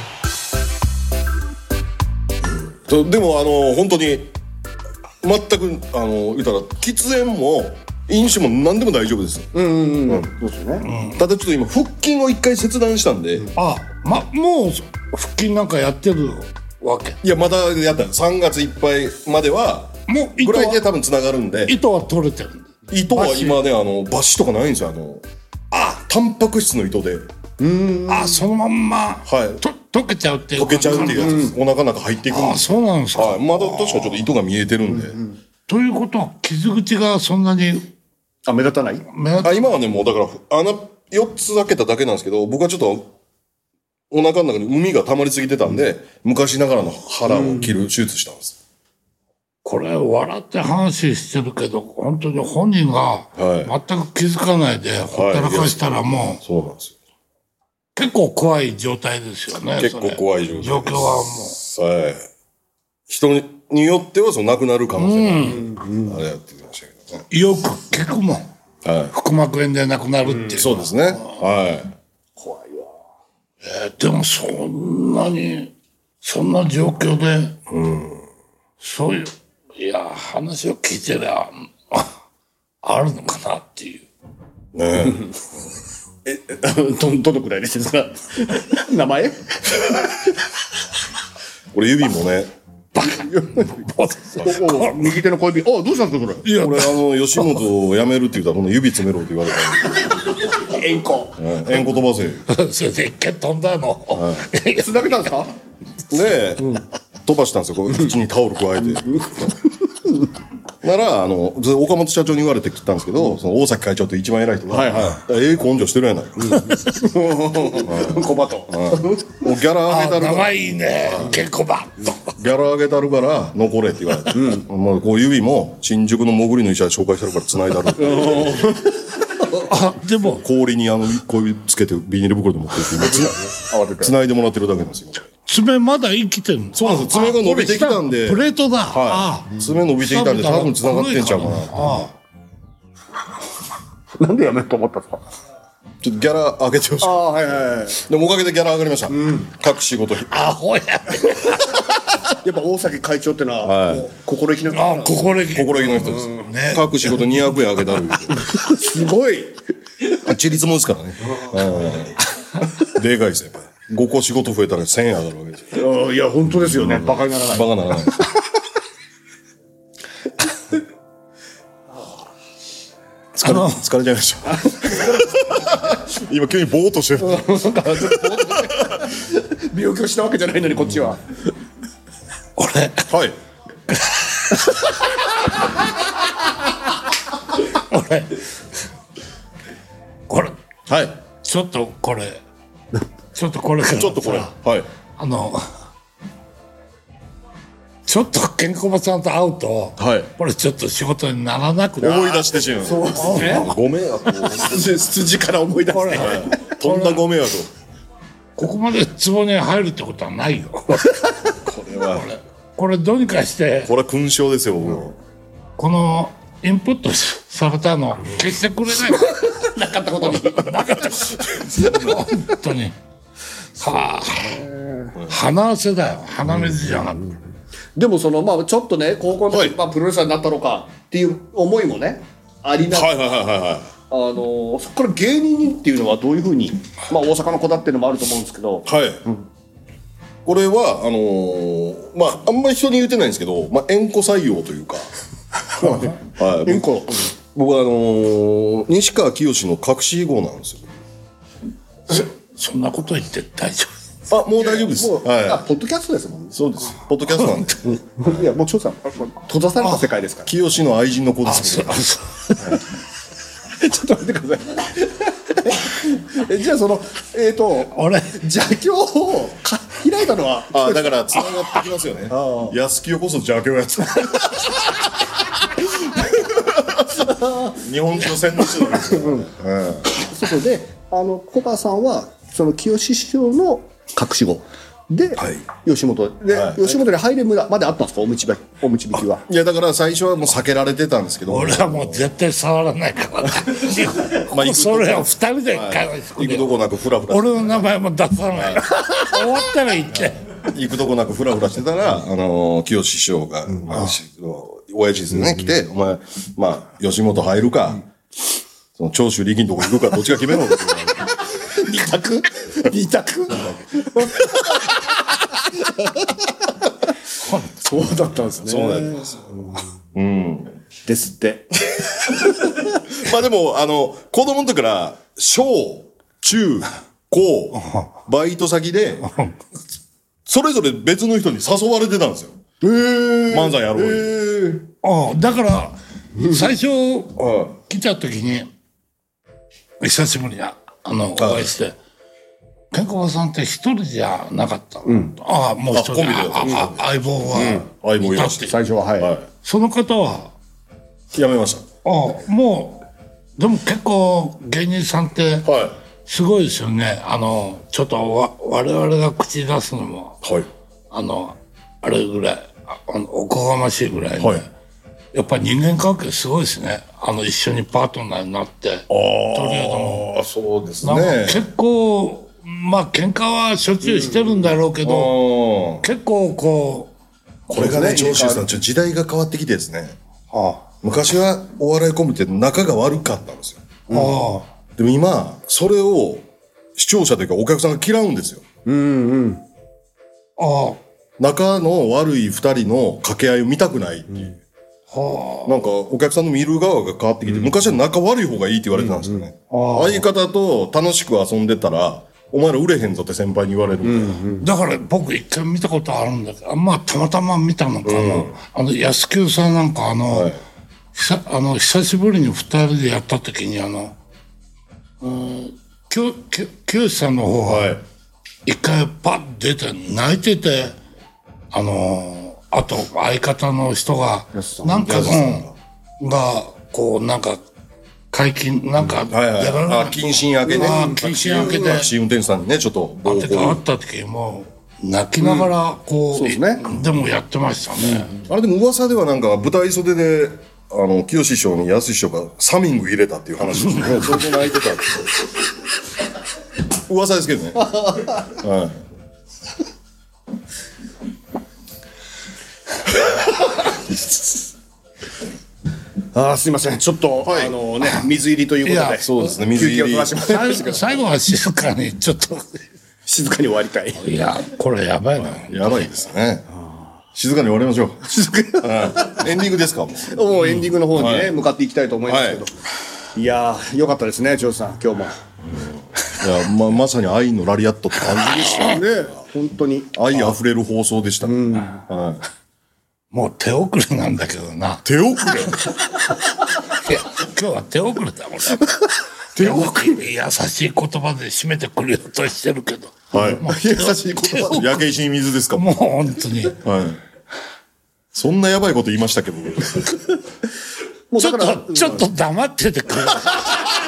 とでもあの本当に全くあの言ったら喫煙も飲酒も何でも大丈夫です、そうですよね。ただちょっと今腹筋を一回切断したんで、いあまもう腹筋なんかやってるわけやまだやった3月いっぱいまではもうぐ糸らいでは多分つながるんで糸は取れてるんだ糸は今ねあのバシとかないんですよあのあタンパク質の糸であそのまんま、はいと溶けちゃうっていう溶けちゃうっていうやつです、お腹の中入っていくんあですそうなんですか、はい、まだ確かちょっと糸が見えてるんで、ということは傷口がそんなにあ、目立たない。目立あ今はねもうだから穴4つ開けただけなんですけど僕はちょっとお腹の中に海が溜まりすぎてたんで、昔ながらの腹を切る手術したんです、これ笑って話してるけど本当に本人がは全く気づかないでほったらかしたらもうそうなんですよ結構怖い状態ですよね結構怖い状況ですそれ状況はもうはい人にによってはその亡くなる可能性もある、あれやってきましたけどね、よく聞くもんはい腹膜炎で亡くなるっていう、そうですねはいえーでもそんなにそんな状況で、そういういや話を聞いてりゃ ああるのかなっていうねど、どのくらいですか 名前これ指もねおお右手の小指。おどうしたんですか、これ。俺あの吉本を辞めるって言ったらこの指詰めろって言われた円弧。 んで、えんこ飛ばせよそれで一回飛んだの、 いやつなげたんですかで、飛ばしたんですよこう口にタオル加えてならあのず岡本社長に言われてきたんですけど、その大崎会長って一番偉い人が「はいはええ根性してるやないか」コバと。もうギャラ上げたあるから長いね結構バッとギャラ上げたるから残れって言われて、まあ、こう指も新宿の潜りの医者で紹介してるから繋いだるあでも氷にあの小指つけてビニール袋で持ってって今慌てて。つないでもらってるだけなんですよ爪まだ生きてるのそうなんですよ爪が伸びてきたんでプレートだ、あはい爪伸びてきたんで多分繋がってんちゃうかなあなんでやめると思ったんですかちょっとギャラ上げてほしいああ、はいはいはい。でもおかげでギャラ上がりました、各仕事費アホややっぱ大崎会長ってのは、はいもう心意気なあここで心意気の人です、各仕事200円上げたるすごい。自立もですからね、うんでかいですよやっぱり5個仕事増えたら1000円上がるわけですよああいや、本当ですよね。バカにならない。バカならない疲れ疲れちゃいました今急にぼーっとしてる病気をしたわけじゃないのに、こっちは。俺はい俺これはいちょっとこれちょっとこれからちょっとこれさはいあのちょっとケンコバさんと会うと、はいこれちょっと仕事にならなくな思い出してしまうそうですね。ご迷 惑を筋から思い出して。とんだご迷惑をここまで壺に入るってことはないよこれどうにかしてこれは勲章ですよ僕のこのインプットされたの消してくれないか なかったことに。本当にはあ鼻汗だよ鼻水じゃなくて、でもそのまあちょっとね高校の時、はいまあ、プロレスラーになったのかっていう思いもねありな、はいはいはいはいはいあのーそこから芸人にっていうのはどういうふうに、まあ、大阪の子だっていうのもあると思うんですけどはい、これはあのーまああんまり人に言ってないんですけど、まあ、縁故採用というか、はい、うんこ僕はあのー西川きよしの隠し号なんですよそんなこと言って大丈夫あもう大丈夫ですもう、あはポッドキャストですもんねいそうですポッドキャストなんで いやもう翔さん閉ざされた世界ですからきよしの愛人の子ですけど ちょっと待ってください えじゃあそのえっ、と俺邪教をか開いたのはあだからつながってきますよね安清こそ邪教 やつ日本中の戦闘士なんですよそうそうであのコバさんはその清志師匠の隠し子で、はい吉本で、はい吉本に入れ村まであったんですかおむちびおむちびき は。いや、だから最初はもう避けられてたんですけど、俺はもう絶対触らない からなまあ行くとこそれを二人ではい会話して行くとこなくフラフラ俺の名前も出さない終わったら行って行くとこなくフラフラしてたら、あのー、清志師匠が、まあ、し親父ですね、来て、お前、まあ、吉本入るか、その長州力のとこ行くか、どっちが決めろって言われて二 択二択そうだったんですね。そうなんです。ですって。まあでも、あの、子供の時から、小、中、高、バイト先で、それぞれ別の人に誘われてたんですよ。えー、漫才やろうよえーああだから最初はい来た時に久しぶりにああのおはい会いしてケンコバさんって一人じゃなかったの、ああもう一人あコンビでああ相棒は、相棒いましたいたって最初ははい。は。その方はいやめましああもうでも結構芸人さんってた。はすごいですよねあのちょっとわ我々が口出すのもい。はい。あのあれぐらいああのおこがましいぐらいで、はいやっぱり人間関係すごいですねあの一緒にパートナーになってああ、そうですなんねか。結構、まあ喧嘩はしょっちゅうしてるんだろうけあど、ー結構ここれがね、長州さん、ちょっと時代が変わってきてですね。あ昔はお笑いコンビって仲が悪かったんですよ。う、あでも今、それを視聴者というかお客さんが嫌うんですよ。あ、ああ、仲の悪い二人の掛け合いを見たくないっていう。なんか、お客さんの見る側が変わってきて、昔は仲悪い方がいいって言われてたんですよね。相方と楽しく遊んでたら、お前ら売れへんぞって先輩に言われるんで。だから僕一回見たことあるんだけど、まあたまたま見たのかな。あの安久さんなんかあの、はいひさあの久しぶりに二人でやった時にあの、うん、きょきよしさんの方ははい。一回パッ出て泣いてて、あのー、あと相方の人が、なんか、安さんうん、が、こう、なんか、解禁、なんか、はいはいやらあな、い。謹慎明けね。あー謹慎明けでタクシー運転手さんにね、ちょっと暴てか、あっ行。た時も、泣きながら、こう、そうですねいでもやってましたね。あれでも噂ではなんか、舞台袖で、あの、清志師匠に安師匠がサミング入れたっていう話をしてね、それで泣いてたって。噂ですけどね。はい。あー、すいません。ちょっと、あのね、水入りということいで。やそうですね水入り休憩を取らせてもらいましたけ最最ど後は静かに、ちょっと、 静かに終わりたい。いや、これやばいな。やばいですね。静かに終わりましょう。静かに。エンディングですかもうもうエンディングの方にね、はい向かっていきたいと思いますけど。、はいやー、よかったですね、長州さん、今日も。いや、ま、まさに愛のラリアットって感じでした。ね、本当に。愛溢れる放送でした。はいもう手遅れなんだけどな。手遅 れいや今日は手遅れだ、俺。手遅れ優しい言葉で締めてくれようとしてるけど。はいもう。優しい言葉で。焼け石に水ですかももう本当に。うはい。そんなやばいこと言いましたけど。もうちょだっから、と、ちょっと黙っててくれ。